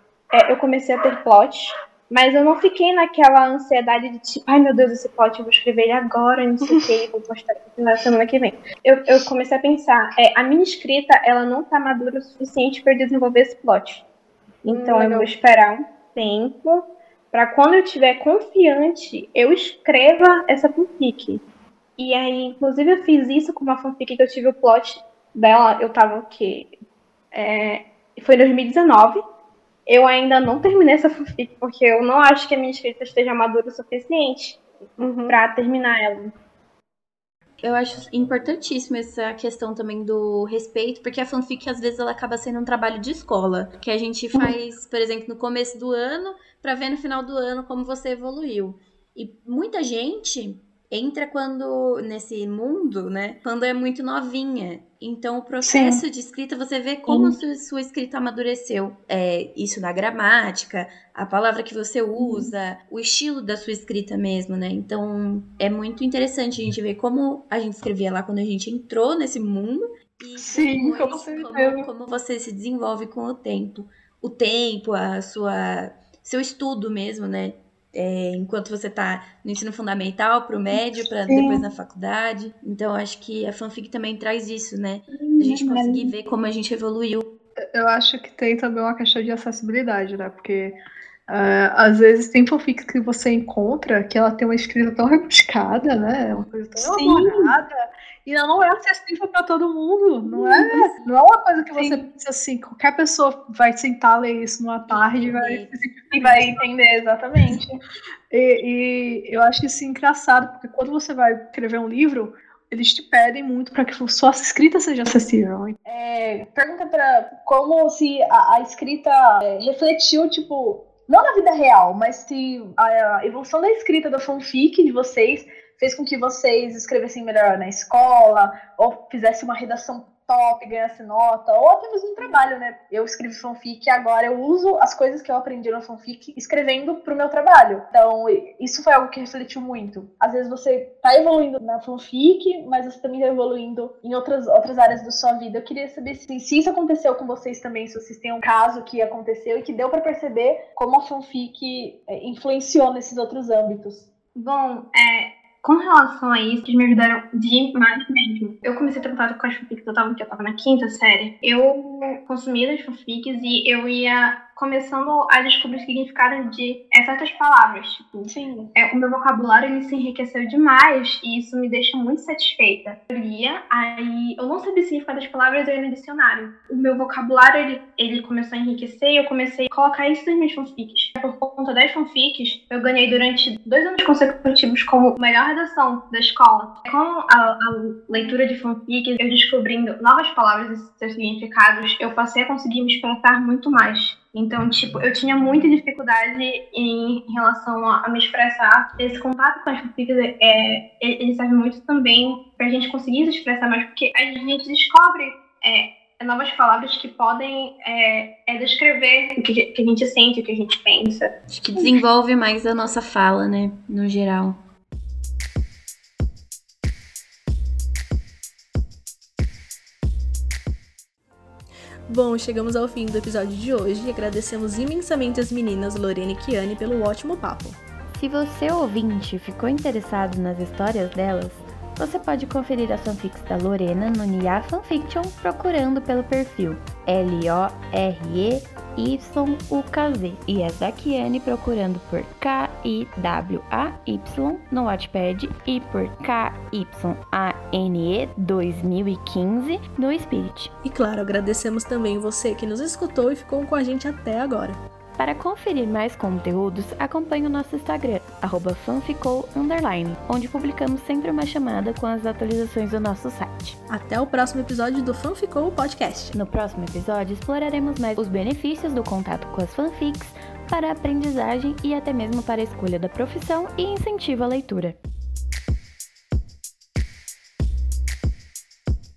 é, eu comecei a ter plot, mas eu não fiquei naquela ansiedade de tipo, ai meu Deus, esse plot eu vou escrever ele agora, não sei o que, vou postar na semana que vem. Eu, eu comecei a pensar, é, a minha escrita, ela não tá madura o suficiente para desenvolver esse plot. Então hum, eu vou esperar um tempo para quando eu estiver confiante, eu escreva essa fanfic. E aí, inclusive, eu fiz isso com uma fanfic que eu tive o plot dela, eu tava o quê? É, foi em 2019 eu ainda não terminei essa fanfic, porque eu não acho que a minha escrita esteja madura o suficiente uhum. para terminar ela. Eu acho importantíssima essa questão também do respeito, porque a fanfic às vezes ela acaba sendo um trabalho de escola, que a gente faz, por exemplo, no começo do ano, para ver no final do ano como você evoluiu. E muita gente entra quando nesse mundo, né? Quando é muito novinha. Então, o processo Sim. de escrita, você vê como sua, sua, escrita amadureceu. É, isso na gramática, a palavra que você usa, uhum. o estilo da sua escrita mesmo, né? Então, é muito interessante a gente ver como a gente escrevia lá quando a gente entrou nesse mundo. E Sim, depois, como, como você se desenvolve com o tempo. O tempo, a sua seu estudo mesmo, né? É, enquanto você está no ensino fundamental para o médio, para depois na faculdade. Então, acho que a fanfic também traz isso, né? A gente uhum. conseguir ver como a gente evoluiu. Eu acho que tem também uma questão de acessibilidade, né? Porque Uh, às vezes tem fanfics que você encontra que ela tem uma escrita tão rebuscada, né? Uma coisa tão elaborada. E ela não é acessível para todo mundo. Não é, não é uma coisa que você pensa assim, qualquer pessoa vai sentar ler isso numa tarde e vai, e vai entender exatamente. E, e eu acho isso engraçado, porque quando você vai escrever um livro, eles te pedem muito para que sua escrita seja acessível. É, pergunta para como se a, a escrita é, refletiu, tipo, não na vida real, mas se a evolução da escrita da fanfic de vocês fez com que vocês escrevessem melhor na escola ou fizessem uma redação top, ganhasse nota, ou até mesmo no trabalho, né? Eu escrevi fanfic e agora eu uso as coisas que eu aprendi na fanfic escrevendo pro meu trabalho. Então, isso foi algo que refletiu muito. Às vezes você tá evoluindo na fanfic, mas você também tá evoluindo em outras, outras áreas da sua vida. Eu queria saber se, se isso aconteceu com vocês também, se vocês têm um caso que aconteceu e que deu para perceber como a fanfic é, influenciou nesses outros âmbitos. Bom, é, com relação a isso, eles me ajudaram demais mesmo. Eu comecei a contato com as fanfics, eu tava, eu tava na quinta série. Eu consumia as fanfics e eu ia começando a descobrir o significado de é, certas palavras. Tipo, Sim. É, o meu vocabulário ele se enriqueceu demais e isso me deixa muito satisfeita. Eu lia, aí eu não sabia o significado das palavras, eu ia no dicionário. O meu vocabulário ele, ele começou a enriquecer e eu comecei a colocar isso nas minhas fanfics. Por conta das fanfics, eu ganhei durante dois anos consecutivos como melhor redação da escola. Com a, a leitura de fanfics, eu descobrindo novas palavras e seus significados, eu passei a conseguir me expressar muito mais. Então, tipo, eu tinha muita dificuldade em relação a, a me expressar. Esse contato com as fanfics, é, ele serve muito também pra gente conseguir se expressar mais, porque a gente descobre é, novas palavras que podem é, é descrever o que, que, a gente sente, o que a gente pensa. Acho que desenvolve mais a nossa fala, né, no geral. Bom, chegamos ao fim do episódio de hoje e agradecemos imensamente as meninas Lorena e Kiane pelo ótimo papo. Se você ouvinte ficou interessado nas histórias delas, você pode conferir as fanfics da Lorena no Nia Fanfiction procurando pelo perfil L-O-R-E-Y-U-K-Z e as da Kiane procurando por K-I-W-A-Y no Wattpad e por K-Y-A-N-E 2015 no Spirit. E claro, agradecemos também você que nos escutou e ficou com a gente até agora. Para conferir mais conteúdos, acompanhe o nosso Instagram, fanficou, onde publicamos sempre uma chamada com as atualizações do nosso site. Até o próximo episódio do Fanficou Podcast. No próximo episódio, exploraremos mais os benefícios do contato com as fanfics para a aprendizagem e até mesmo para a escolha da profissão e incentivo à leitura.